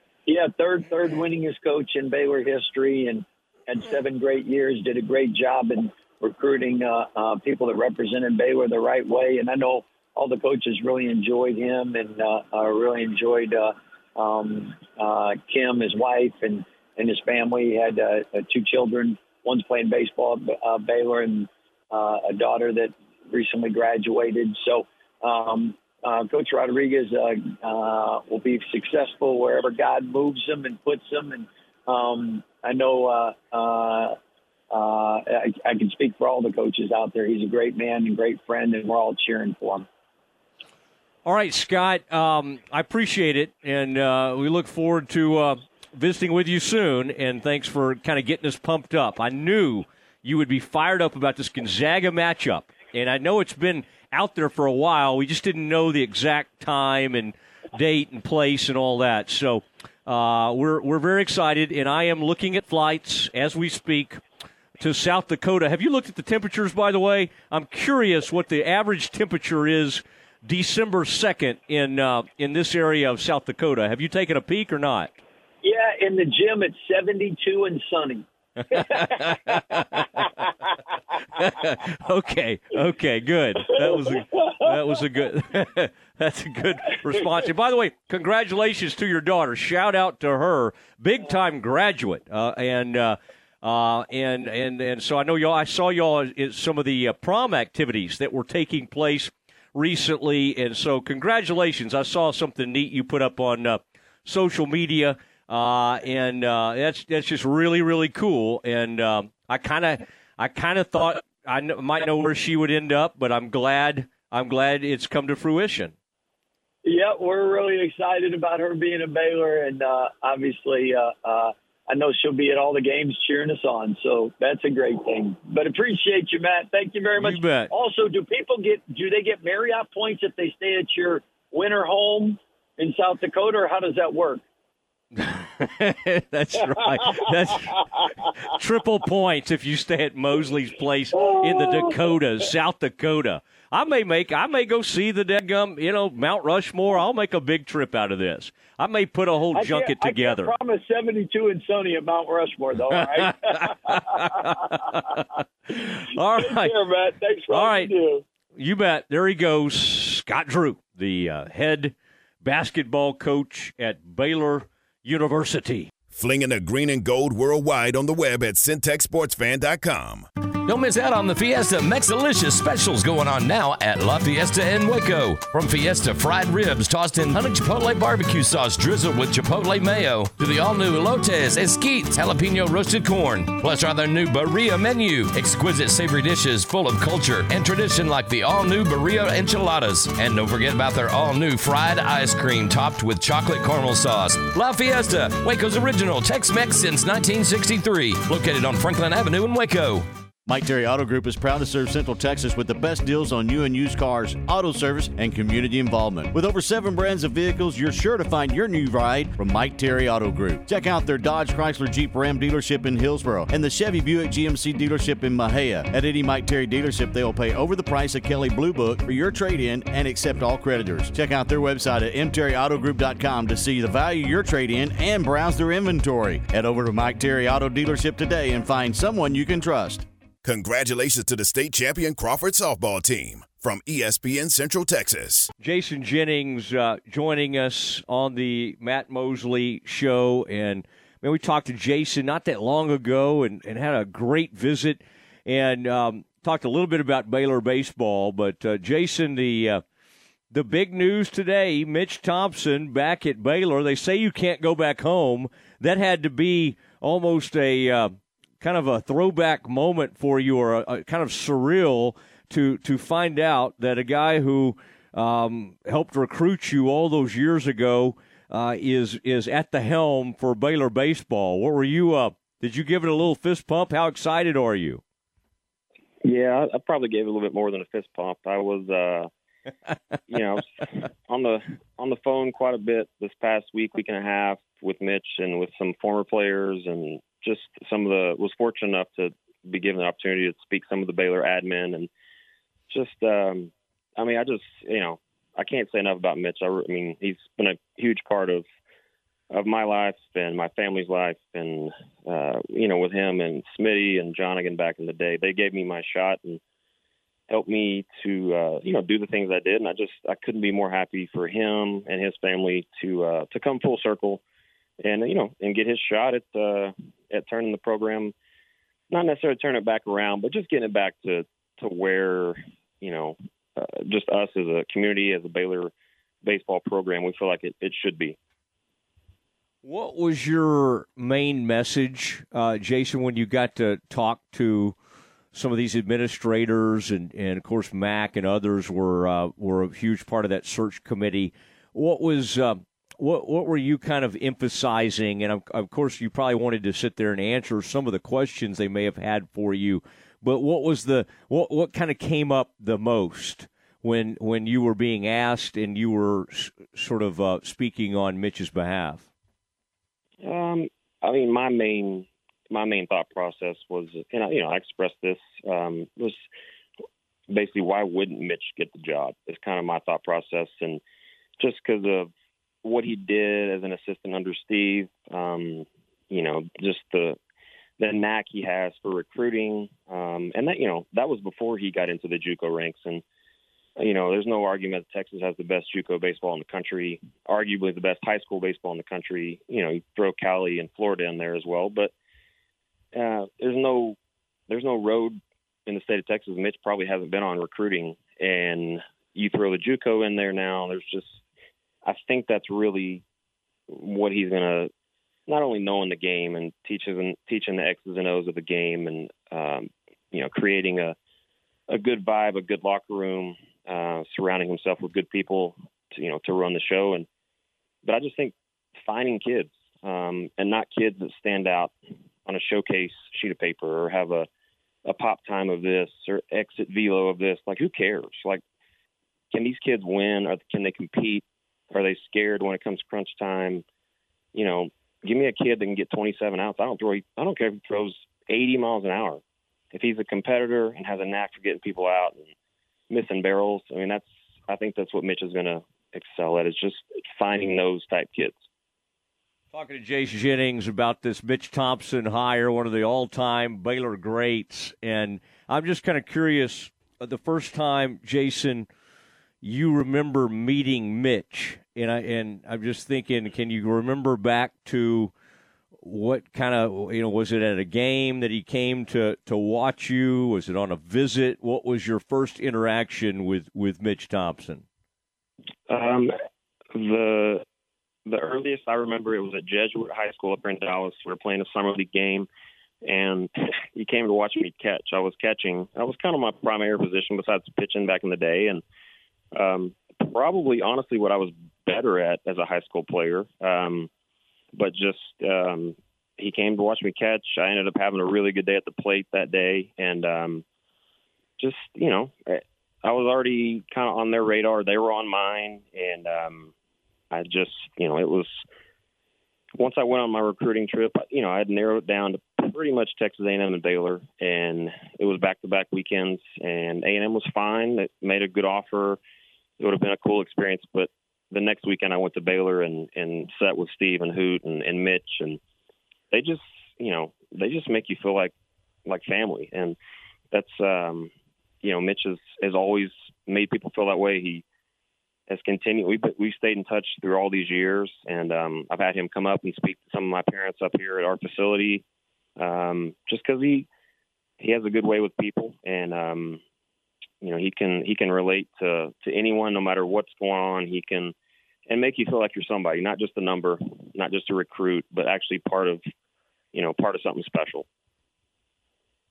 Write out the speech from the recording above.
Yeah, third third winningest coach in Baylor history, and had seven great years. Did a great job in recruiting uh, uh, people that represented Baylor the right way. And I know all the coaches really enjoyed him, and really enjoyed um, Kim, his wife, and and his family. He had two children. One's playing baseball at uh, Baylor, and uh, a daughter that recently graduated. So. Um, uh, Coach Rodriguez uh, uh, will be successful wherever God moves him and puts him. And um, I know uh, uh, uh, I, I can speak for all the coaches out there. He's a great man and great friend, and we're all cheering for him. All right, Scott. Um, I appreciate it, and uh, we look forward to uh, visiting with you soon. And thanks for kind of getting us pumped up. I knew you would be fired up about this Gonzaga matchup, and I know it's been out there for a while. We just didn't know the exact time and date and place and all that. So uh, we're we're very excited, and I am looking at flights as we speak to South Dakota. Have you looked at the temperatures, by the way? I'm curious what the average temperature is December second in uh, in this area of South Dakota. Have you taken a peek or not? Yeah, in the gym it's 72 and sunny. okay, okay, good. That was a, that was a good that's a good response. And by the way, congratulations to your daughter. Shout out to her, big time graduate, uh, and. Uh, uh, and and and so I know y'all. I saw y'all in some of the uh, prom activities that were taking place recently, and so congratulations. I saw something neat you put up on uh, social media, uh, and uh, that's that's just really really cool. And um, I kind of I kind of thought I kn- might know where she would end up, but I'm glad I'm glad it's come to fruition. Yeah, we're really excited about her being a Baylor, and uh, obviously, uh, uh, I know she'll be at all the games cheering us on. So that's a great thing. But appreciate you, Matt. Thank you very much. You bet. Also, do people get do they get Marriott points if they stay at your winter home in South Dakota, or how does that work? That's right. That's triple points if you stay at Mosley's place in the Dakotas, South Dakota. I may make, I may go see the dead gum, you know, Mount Rushmore. I'll make a big trip out of this. I may put a whole I junket together. I promise 72 and sunny at Mount Rushmore, though. All right. All Take right. care, Matt. Thanks for all right. you. You bet. There he goes, Scott Drew, the uh, head basketball coach at Baylor University. Flinging the green and gold worldwide on the web at centexsportsfan.com. Don't miss out on the Fiesta Mexalicious specials going on now at La Fiesta in Waco. From Fiesta fried ribs tossed in honey chipotle barbecue sauce drizzled with chipotle mayo to the all-new elotes, esquites, jalapeno roasted corn. Plus our their new birria menu. Exquisite savory dishes full of culture and tradition like the all-new birria enchiladas. And don't forget about their all-new fried ice cream topped with chocolate caramel sauce. La Fiesta, Waco's original Tex-Mex since 1963. Located on Franklin Avenue in Waco. Mike Terry Auto Group is proud to serve Central Texas with the best deals on new and used cars, auto service, and community involvement. With over seven brands of vehicles, you're sure to find your new ride from Mike Terry Auto Group. Check out their Dodge Chrysler Jeep Ram dealership in Hillsboro and the Chevy Buick GMC dealership in Mexia. At any Mike Terry dealership, they will pay over the price of Kelley Blue Book for your trade in and accept all creditors. Check out their website at mterryautogroup.com to see the value of your trade in and browse their inventory. Head over to Mike Terry Auto Dealership today and find someone you can trust. Congratulations to the state champion Crawford softball team from ESPN Central Texas. Jason Jennings uh, joining us on the Matt Mosley show. And man, we talked to Jason not that long ago and, and had a great visit and um, talked a little bit about Baylor baseball. But uh, Jason, the uh, the big news today: Mitch Thompson back at Baylor. They say you can't go back home. That had to be almost a uh, kind of a throwback moment for you, or a, a kind of surreal to to find out that a guy who um, helped recruit you all those years ago uh, is is at the helm for Baylor baseball. What were you? Uh, did you give it a little fist pump? How excited are you? Yeah, I, I probably gave it a little bit more than a fist pump. I was, uh, you know, on the on the phone quite a bit this past week, week and a half with Mitch and with some former players and just some of the was fortunate enough to be given the opportunity to speak some of the Baylor admin and just um I mean I just you know I can't say enough about Mitch. I, I mean he's been a huge part of of my life and my family's life and uh you know with him and Smitty and Johnigan back in the day they gave me my shot and helped me to uh you know do the things I did and I just I couldn't be more happy for him and his family to uh to come full circle and you know and get his shot at uh at turning the program not necessarily turn it back around but just getting it back to to where you know uh, just us as a community as a Baylor baseball program we feel like it, it should be What was your main message, uh, Jason, when you got to talk to some of these administrators and, and of course Mack and others were uh, were a huge part of that search committee. What was uh, what what were you kind of emphasizing? And of, of course, you probably wanted to sit there and answer some of the questions they may have had for you. But what was the what what kind of came up the most when when you were being asked and you were s- sort of uh, speaking on Mitch's behalf? Um, I mean, my main my main thought process was, and I, you know, I expressed this um, was basically why wouldn't Mitch get the job? It's kind of my thought process, and just because of what he did as an assistant under Steve, um, you know, just the the knack he has for recruiting, um, and that you know that was before he got into the JUCO ranks, and you know, there's no argument that Texas has the best JUCO baseball in the country, arguably the best high school baseball in the country. You know, you throw Cali and Florida in there as well, but uh, there's no there's no road in the state of Texas. Mitch probably hasn't been on recruiting, and you throw the JUCO in there now. There's just I think that's really what he's gonna not only knowing the game and teaching teaching the X's and O's of the game, and um, you know, creating a a good vibe, a good locker room, uh, surrounding himself with good people, to, you know, to run the show. And but I just think finding kids um, and not kids that stand out on a showcase sheet of paper or have a a pop time of this or exit velo of this. Like, who cares? Like, can these kids win? Or can they compete? Are they scared when it comes crunch time? You know, give me a kid that can get 27 outs. I don't throw. I don't care if he throws 80 miles an hour. If he's a competitor and has a knack for getting people out and missing barrels, I mean, that's. I think that's what Mitch is going to excel at. Is just finding those type kids. Talking to Jason Jennings about this Mitch Thompson hire, one of the all-time Baylor greats, and I'm just kind of curious. uh, The first time, Jason, you remember meeting Mitch, and I and I'm just thinking, can you remember back to what kind of you know was it at a game that he came to to watch you? Was it on a visit? What was your first interaction with with Mitch Thompson? Um, the the earliest I remember it was at Jesuit High School up in Dallas. We were playing a summer league game, and he came to watch me catch. I was catching. That was kind of my primary position besides pitching back in the day, and um, probably honestly what I was better at as a high school player. Um, but just um, he came to watch me catch. I ended up having a really good day at the plate that day, and um, just you know, I was already kind of on their radar. They were on mine, and um, I just you know it was once I went on my recruiting trip. You know, I had narrowed it down to pretty much Texas A&M and Baylor, and it was back-to-back weekends. And A&M was fine. It made a good offer. It would have been a cool experience, but the next weekend I went to Baylor and and sat with Steve and Hoot and, and Mitch, and they just you know they just make you feel like like family. And that's um, you know, Mitch has has always made people feel that way. He has continued. We we stayed in touch through all these years, and um, I've had him come up and speak to some of my parents up here at our facility, um, just because he he has a good way with people, and um, you know he can he can relate to to anyone, no matter what's going on. He can and make you feel like you're somebody, not just a number, not just a recruit, but actually part of you know part of something special.